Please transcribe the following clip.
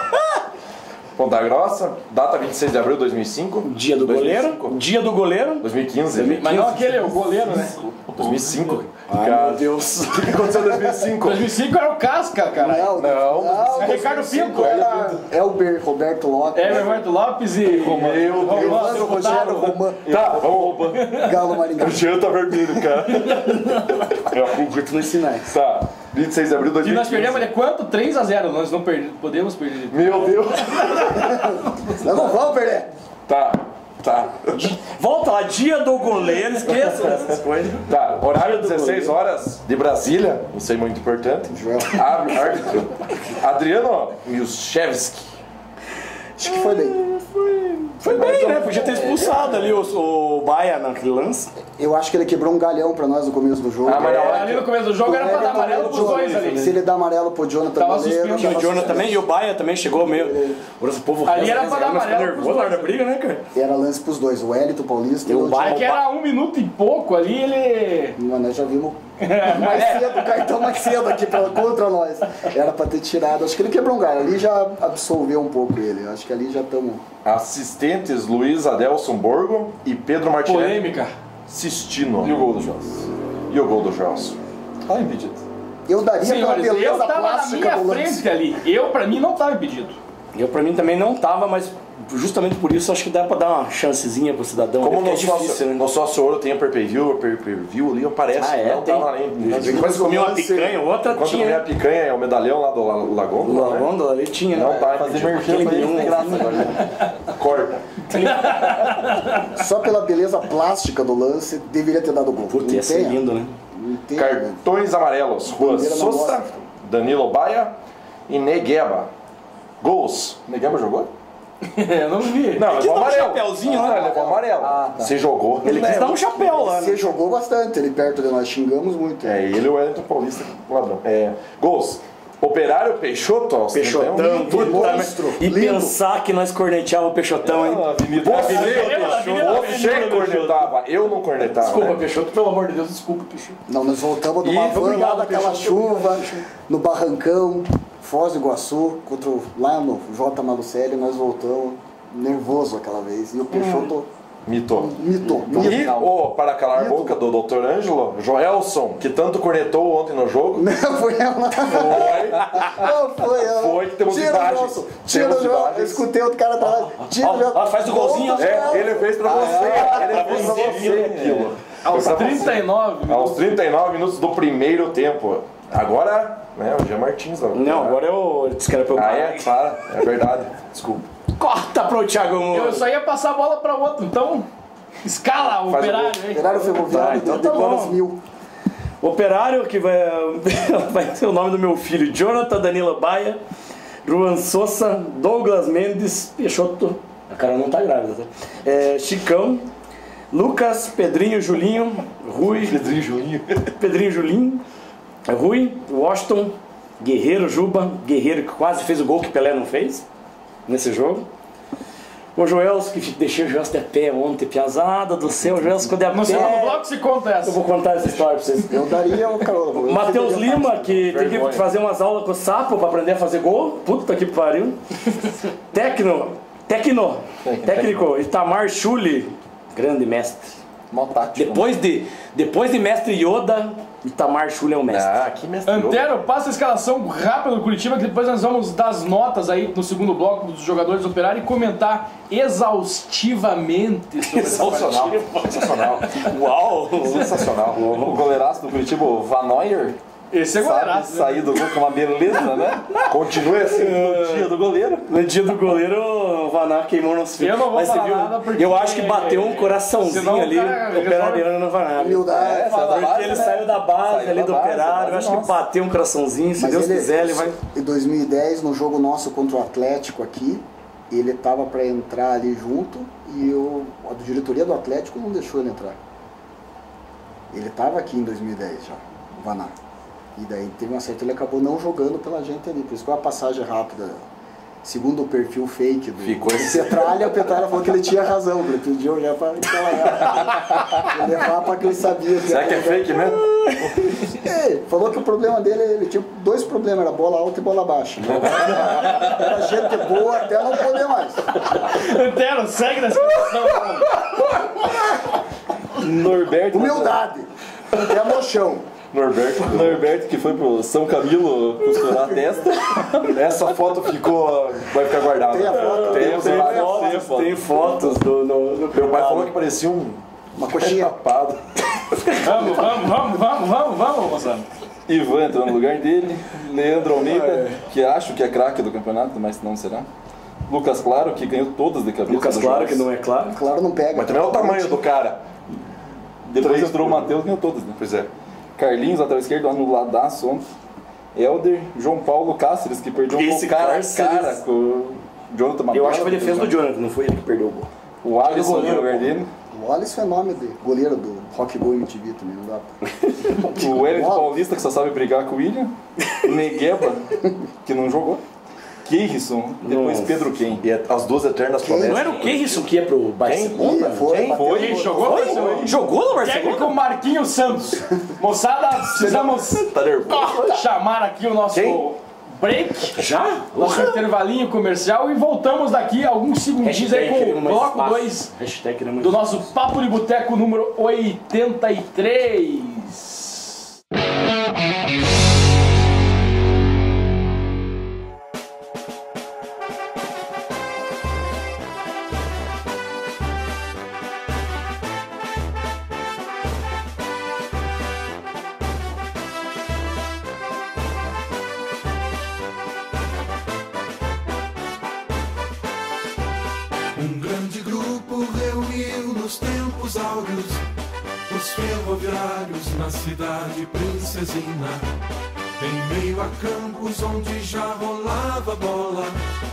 Ponta Grossa, data 26 de abril de 2005. Dia do 2005. goleiro. Dia do goleiro. 2015. Mas não aquele, o goleiro, né? 2005. Ai, meu Deus. O que aconteceu em 2005? 2005 era o Casca, cara. Não, Não, É Ricardo Pinto. Era Elber, Roberto Lopes. É, Roberto Lopes e Romano. Meu Deus. Evandro Rogério Roman, Tá, vamos roubar. Galo Maringá. O Jean tá vermelho, cara. Eu acredito nos sinais. Tá, 26 de abril de E 2015. nós perdemos de quanto? 3 a 0 Nós não perdemos, podemos perder. Meu Deus. Nós não vamos perder. Tá, tá. Volta lá, dia do goleiro, esqueça dessas coisas. Tá, horário 16 horas de Brasília, não sei muito importante. Joel. Árbitro, árbitro. Adriano Milchevski. Acho que foi bem. Foi bem, né? Podia ter expulsado ali o, o Baia naquele lance. Eu acho que ele quebrou um galhão pra nós no começo do jogo. Ah, mas na É, hora ali no começo do jogo era pra dar amarelo pros dois ali. Se ele dá amarelo pro Jonathan Tava suspenso. Tinha o tava Jonathan também e o Baia também chegou meio. O povo Ali era pra dar mas ficou amarelo nervoso pros na hora da dois. briga, né, cara? Era lance pros dois, o Hélito Paulista e o o Baia É que era um minuto e pouco ali, ele. Mano, nós já vimos mais cedo, o cartão mais cedo aqui pra, contra nós. Era pra ter tirado. Acho que ele quebrou um galho. Ali já absolveu um pouco ele. Acho que ali já estamos. Assistentes Luiz Adelson Borgo e Pedro Martinelli Polêmica. Sistino. E o gol do Joss? E o gol do Gelson. Tá impedido. Eu daria pela Senhores, eu beleza tava na plástica minha do lance. frente ali. Eu, pra mim, não tava impedido. Eu pra mim também não tava, mas justamente por isso acho que dá pra dar uma chancezinha pro cidadão. Como no é difícil, sócio, né? no sócio ouro tem a pay-per-view, a pay-per-view ali aparece. Ah, é? Não Tem. tava nem. Comia uma picanha, outra Quando tinha. comia a picanha, é o medalhão lá do La- O Lagôndola, né? Lagôndola ali tinha, Não né? tá Fazer merchan pra ele tem graça agora. Corta. Só pela beleza plástica do lance, deveria ter dado gol. Puta, ia ser tem? lindo, né? entendo. Cartões amarelos. Souza, gosta. Danilo Baia e Negueba. Gols. Negama jogou? Eu não vi. Não, levou dá um amarelo. chapéuzinho, Não, né? ele levou amarelo. Ah, tá. Se jogou, Ele quis dar um chapéu lá, né? Você jogou bastante ele perto de nós, xingamos muito. É, ele e o Wellington Paulista, ladrão. É, gols. Operário Peixoto aos Peixotão, 31. puta monstro. E lindo. pensar que nós corneteava o Peixotão, hein? Avenida. Você, você cornetava, eu não cornetava. Desculpa, né? Peixoto, pelo amor de Deus, desculpa, Peixoto. Não, nós voltamos de uma E- van obrigado, lá daquela Peixoto, chuva, no Barrancão, Foz do Iguaçu, contra o, lá no J. Malucelli, nós voltamos nervoso aquela vez. E o Peixoto Mitou. mitou. E, oh, para calar a Mito. boca do Dr. Ângelo, Joelson, que tanto cornetou ontem no jogo, Não, foi ela. foi. Não, foi ela. Foi que temos Tira imagens. o. Tira Temos o imagens. Eu escutei outro cara atrás. Tira ó, o Johnson. ó, faz o golzinho. É, ele fez pra você. Ele fez pra você aquilo. Aos Foi pra você. 39 Aos 39 minutos do primeiro tempo. Agora, né, o Jean Martins. Não, agora eu disse que era pra eu Ah, é? Claro, é verdade. Desculpa. Corta pro Thiago Eu Moura. só ia passar a bola pra outro, então escala o Faz o operário aí. Operário ferroviário Tá, então de tá bom. Mil. Operário, que vai, vai ser o nome do meu filho, Jonathan Danila Baia, Ruan Souza, Douglas Mendes, Peixoto, a cara não tá grávida, tá? É, Chicão, Lucas, Pedrinho, Julinho, Rui, Pedrinho Julinho. Pedrinho Julinho, Rui, Washington, Guerreiro Juba, Guerreiro que quase fez o gol que Pelé não fez nesse jogo. O Joels, que deixei o Joels de pé ontem, piazada do céu, o Joels ficou de a No pé. bloco se conta essa. Eu vou contar essa história pra vocês. Eu daria o eu Matheus Lima, que tem que fazer umas aulas com o sapo pra aprender a fazer gol. Puta que pariu. Tecno, Tecno, técnico, Itamar Chuli, grande mestre. Mal tático. Depois de, depois de mestre Yoda, Itamar Chuli é o mestre. Ah, que mestre. Antero, passa a escalação rápida do Curitiba, que depois nós vamos dar as notas aí no segundo bloco dos jogadores do Operário e comentar exaustivamente sobre Sensacional. Sensacional. Uau! Sensacional. O goleiraço do Curitiba, o Van Neuer, Esse é sabe goleiraço. né? sair do gol com uma beleza, né? Continue assim. No dia do goleiro. No dia do goleiro, o Vaná queimou nosso filho. Eu não vou Mas você falar viu? nada porque- Eu acho que bateu um coraçãozinho Senão o ali, cara operariano no Vaná. Humildade. É, saiu da Porque base, ele né? saiu da base Saiu ali da do base, operário, eu acho que nossa. bateu um coraçãozinho, se Mas Deus ele- quiser, ele vai. Em 2010, no jogo nosso contra o Atlético aqui, ele tava para entrar ali junto e eu, a diretoria do Atlético não deixou ele entrar. Ele tava aqui em 2010 já, o Vaná. E daí teve uma certa, ele acabou não jogando pela gente ali. Por isso que uma passagem rápida, segundo o perfil fake do, Ficou Petralha, o Petralha falou que ele tinha razão. Ele pediu já para levar para que ele sabia. Será que é fake mesmo? É, falou que o problema dele, ele tinha dois problemas, era bola alta e bola baixa. Era gente boa até não poder mais. Antero, segue na escalação. Norberto. Humildade. Até mochão. Norberto. Norberto que foi pro São Camilo costurar a testa. Essa foto ficou. Vai ficar guardada. Tem a foto? Tem várias foto. fotos. Tem fotos do, no, no Meu pai falou que parecia um Uma coxinha. tapado. Vamos, vamos, vamos, vamos, vamos, vamos, moçada. Ivan entrou no lugar dele. Leandro Almeida, que acho que é craque do campeonato, mas não será. Lucas Claro, que ganhou todas de cabeça. Lucas Claro, jogos. que não é claro. Claro, não pega. Mas também é o tamanho do cara. Depois Três entrou o Matheus, ganhou todas, né? Pois é. Carlinhos, lateral esquerdo, anuladaço ontem. Helder, João Paulo Cáceres, que perdeu um Esse gol cara a Cáceres- cara com o Jonathan Mabala. Eu acho que foi defesa do Jonathan, não foi ele que perdeu o gol. O Alisson goleiro, lugar pô. dele. O Wallace é nome de goleiro do Rock Go MTV também, não dá pra... O Wellington. Paulista, que só sabe brigar com o William. O Negueba, que não jogou. Keirson, depois Nossa. Pedro Ken. E é as duas eternas Quem? promessas. Não era o isso que ia pro Barcelona? E foi, Quem no- jogou? Foi? Jogou no Barcelona? Técnico Marquinhos Santos. Moçada, precisamos Tá nervoso? chamar aqui o nosso Quem? break. Já? Nosso intervalinho comercial e voltamos daqui a alguns segundinhos aí com o bloco espaço. 2 Hashtag queremos do nosso Papo de Boteco número 83. Na cidade princesina, em meio a campos onde já rolava bola,